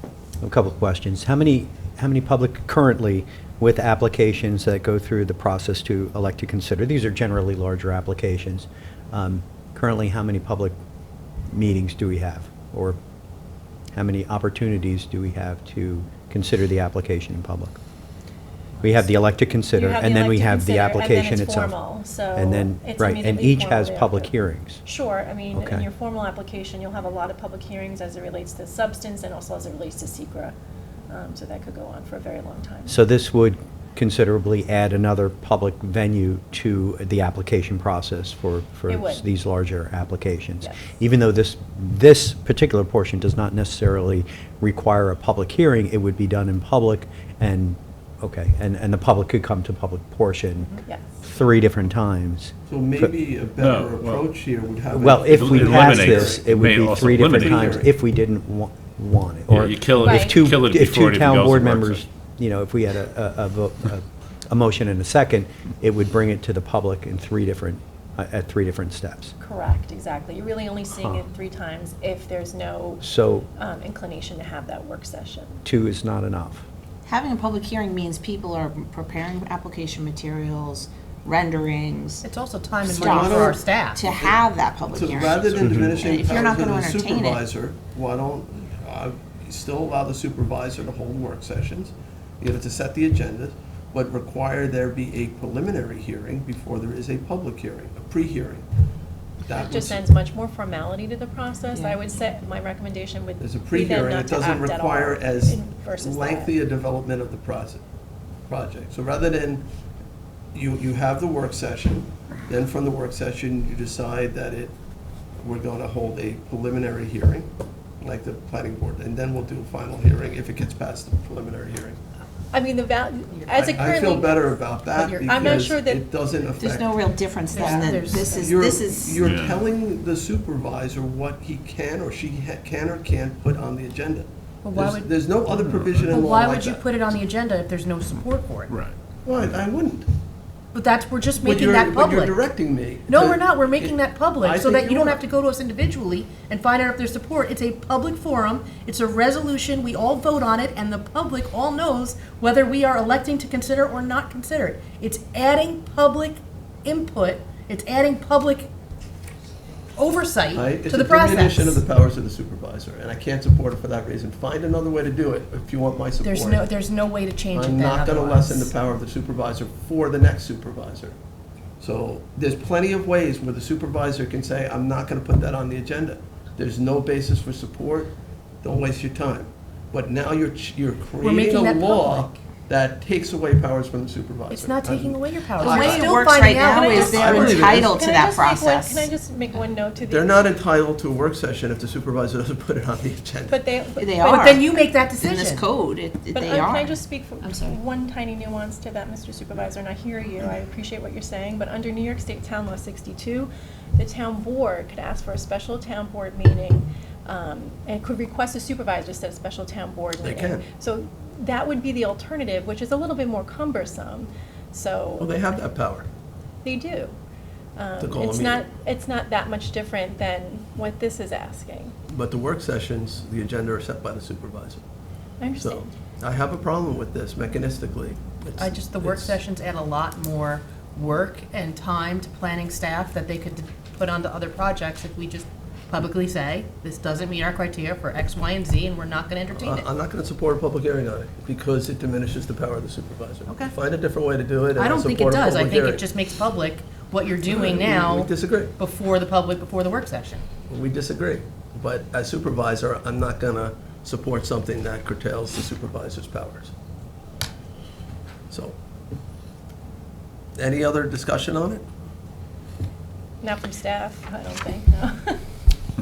A couple of questions. How many, how many public currently with applications that go through the process to elect to consider? These are generally larger applications. Um, Currently, how many public meetings do we have? Or how many opportunities do we have to consider the application in public? We have the elect to consider, have the and then elect we to have the consider, and then application it's itself. formal, so And then, it's right, and immediately each has formally public approved. hearings. Sure, I mean, in Okay. your formal application, you'll have a lot of public hearings as it relates to substance and also as it relates to secra. Um, so that could go on for a very long time. So this would considerably add another public venue to the application process for, for It would. these larger applications. Yes. Even though this, this particular portion does not necessarily require a public hearing, it would be done in public and, okay, and, and the public could come to public portion Yes. three different times. So maybe a better No, well- approach here would have. Well, if we It pass eliminates- this, it would may be also three different eliminate. times if we didn't wa- want it. Yeah, or you kill it- Right. If two, kill it if before two it even town goes to board work members, session. you know, if we had a, a- a, vo- a- a motion and a second, it would bring it to the public in three different, uh, at three different steps. Correct, exactly. You're really only seeing it Huh. three times if there's no So um, inclination to have that work session. two is not enough. Having a public hearing means people are preparing application materials, renderings, It's also time and Stop. money for our staff. to have that public So hearing. rather Mm-hmm. than diminishing If you're not powers of gonna the entertain it. supervisor, why don't, uh, still allow the supervisor to hold work sessions? You know, to set the agenda, but require there be a preliminary hearing before there is a public hearing, a pre-hearing. That It just would- adds much more formality to the process. I Yeah. would say, my recommendation would be There's a then pre-hearing, not it to doesn't act at all require as in- versus that. lengthy a development of the process, project. So rather than, you, you have the work session, then from the work session, you decide that it, we're gonna hold a preliminary hearing, like the planning board, and then we'll do a final hearing if it gets past the preliminary hearing. I mean, the value, as it I- I currently. feel better about that you're- I'm not because sure that- it doesn't affect. There's no real difference then, There's- that there's- this is, You're- this is, You're Yeah. telling the supervisor what he can or she ha- can or can't put on the agenda. But why There's- would- There's no other provision But in law why like would you that. put it on the agenda if there's no support for it? Right. Why, I wouldn't. But that's, we're just But making you're- that But you're public. directing me. No, to- we're not, we're making that I public, so think that you don't are. have to go to us individually and find out if there's support. It's a public forum, it's a resolution, we all vote on it, and the public all knows whether we are electing to consider or not consider it. It's adding public input, it's adding public I- oversight It's to a the process. diminution of the powers of the supervisor, and I can't support it for that reason. Find another way to do it if you want my support. There's no, there's no way to change it I'm then not gonna lessen the otherwise. power of the supervisor for the next supervisor. So there's plenty of ways where the supervisor can say, I'm not gonna put that on the agenda. There's no basis for support, don't waste your time. But now you're, ch- you're creating making a that law public. that takes away powers from the supervisor. It's not taking away your power. the way it Still works finding right out now what it is is. I they're believe it is. entitled to Can I that just make one- process. Can I just make one note to the? They're not entitled to a work session if the supervisor doesn't put it on the agenda. But they. They but- are. But then you make In that this decision. uh, code, it- it- But they I- are. can I just speak for I'm sorry. one tiny nuance to that, Mr. Supervisor? And I hear you, I appreciate what you're saying, but under New York State Town Law 62, the town board could ask for a special town board meeting, um, and could request a supervisor to set a special town board They meeting. can. So that would be the alternative, which is a little bit more cumbersome, so. Well, they have that power. They do. To Um, call a It's meeting. not, it's not that much different than what this is asking. But the work sessions, the agenda are set by the supervisor. I So understand. I have a problem with this mechanistically. It's- I just, the work it's- sessions add a lot more work and time to planning staff that they could put onto other projects if we just publicly say, this doesn't meet our criteria for X, Y, and Z, and we're not gonna entertain I- it. Uh, I'm not going to support a public hearing on it because it diminishes the power of the supervisor. Okay. Find a different way to do it. and I don't I'll think it support a does, I public think it hearing. just makes public what you're doing We- We now disagree. before the public, before the work session. We disagree. But as supervisor, I'm not going to support something that curtails the supervisor's powers. So, any other discussion on it? Not from staff, I don't think, no.